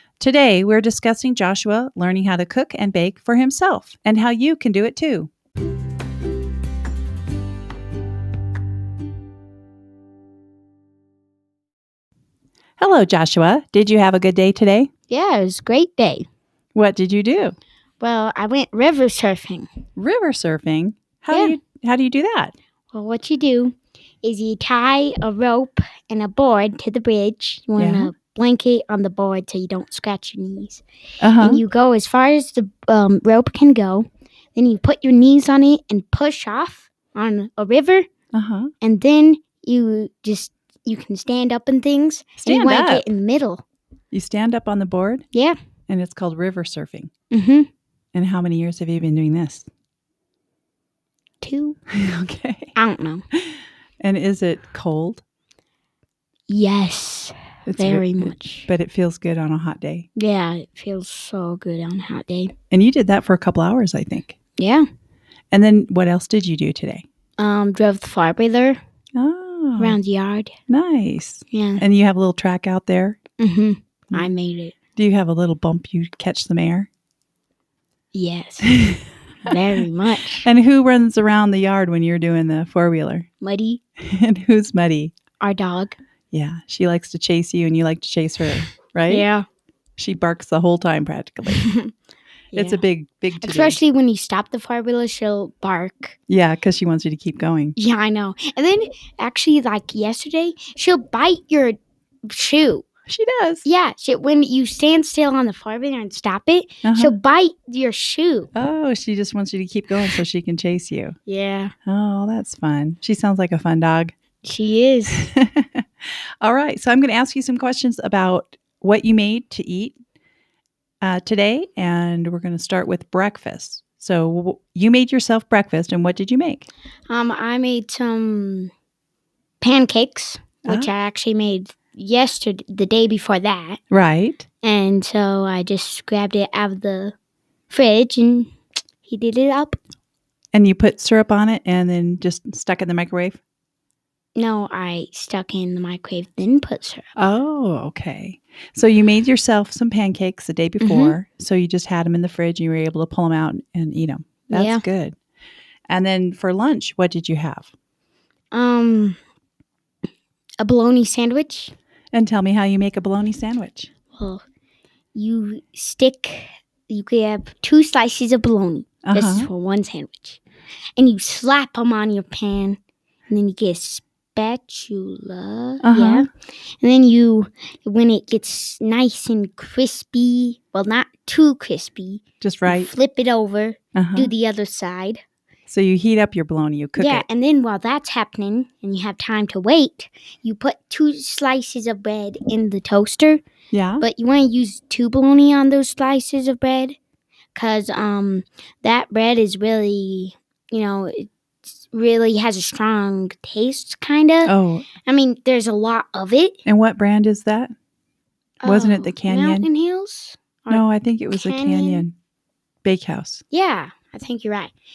Today, we're discussing Joshua learning how to cook and bake for himself and how you can do it too. Hello, Joshua. Did you have a good day today? Yeah, it was a great day. What did you do? Well, I went river surfing. River surfing. How do Yeah. you how do you do that? Well, what you do is you tie a rope and a board to the bridge. You want Yeah. a blanket on the board so you don't scratch your knees. Uh-huh. And you go as far as the um, rope can go. Then you put your knees on it and push off on a river. Uh-huh. And then you just you can stand up and things. and you Stand want to up. get in the middle. You stand up on the board Yeah. and it's called river surfing. Mm-hmm. And how many years have you been doing this? Two. okay. I don't know. And is it cold? Yes, It's ve- very it- much. But it feels good on a hot day. Yeah, it feels so good on a hot day. And you did that for a couple hours, I think. Yeah. And then what else did you do today? Um, drove the fire breather Oh, around the yard. nice. Yeah. And you have a little track out there. hmm Mm. I made it. Do you have a little bump you catch some air? Yes. very much. and who runs around the yard when you're doing the four wheeler? Muddy, and who's muddy? our dog. Yeah, she likes to chase you and you like to chase her, right? Yeah. She barks the whole time practically. It's a big, big to Especially when you stop the fire breather, she'll bark. Yeah, because she wants you to keep going. Yeah, I know. And then actually, like yesterday, she'll bite your shoe. She does. Yeah, she, when you stand still on the fire breather and stop it, Uh-huh. she'll bite your shoe. Oh, she just wants you to keep going so she can chase you. Yeah, Oh, that's fun. She sounds like a fun dog. she is. All right. So I'm going to ask you some questions about what you made to eat uh, today. And we're going to start with breakfast. So w- you made yourself breakfast. And what did you make? Um, I made some pancakes, which I actually made yesterday, the day before that. Right. And so I just grabbed it out of the fridge and heated it up. And you put syrup on it and then just stuck it in the microwave. No, I stuck it in the microwave, then put syrup. Oh, okay. So you made yourself some pancakes the day Mm-hmm. before. So you just had them in the fridge and you were able to pull them out and eat them. That's Yeah. good. And then for lunch, what did you have? Um, a bologna sandwich. And tell me how you make a bologna sandwich. Well, you stick, you grab two slices of bologna. This is Uh-huh. for one sandwich. And you slap them on your pan. And then you get a spatula. Uh-huh. Yeah. And then you, when it gets nice and crispy, well, not too crispy, Just you right. flip it over, Uh-huh. do the other side. So you heat up your bologna, you cook yeah. it. And then while that's happening and you have time to wait, you put two slices of bread in the toaster. Yeah. But you want to use two bologna on those slices of bread, cause um that bread is really you know it's really has a strong taste, kinda. Oh, I mean, there's a lot of it. and what brand is that? Wasn't it the Oh, Canyon? Mountain Hills? Or- No, I think it was a Canyon. Canyon Bakehouse. Yeah, I think you're right.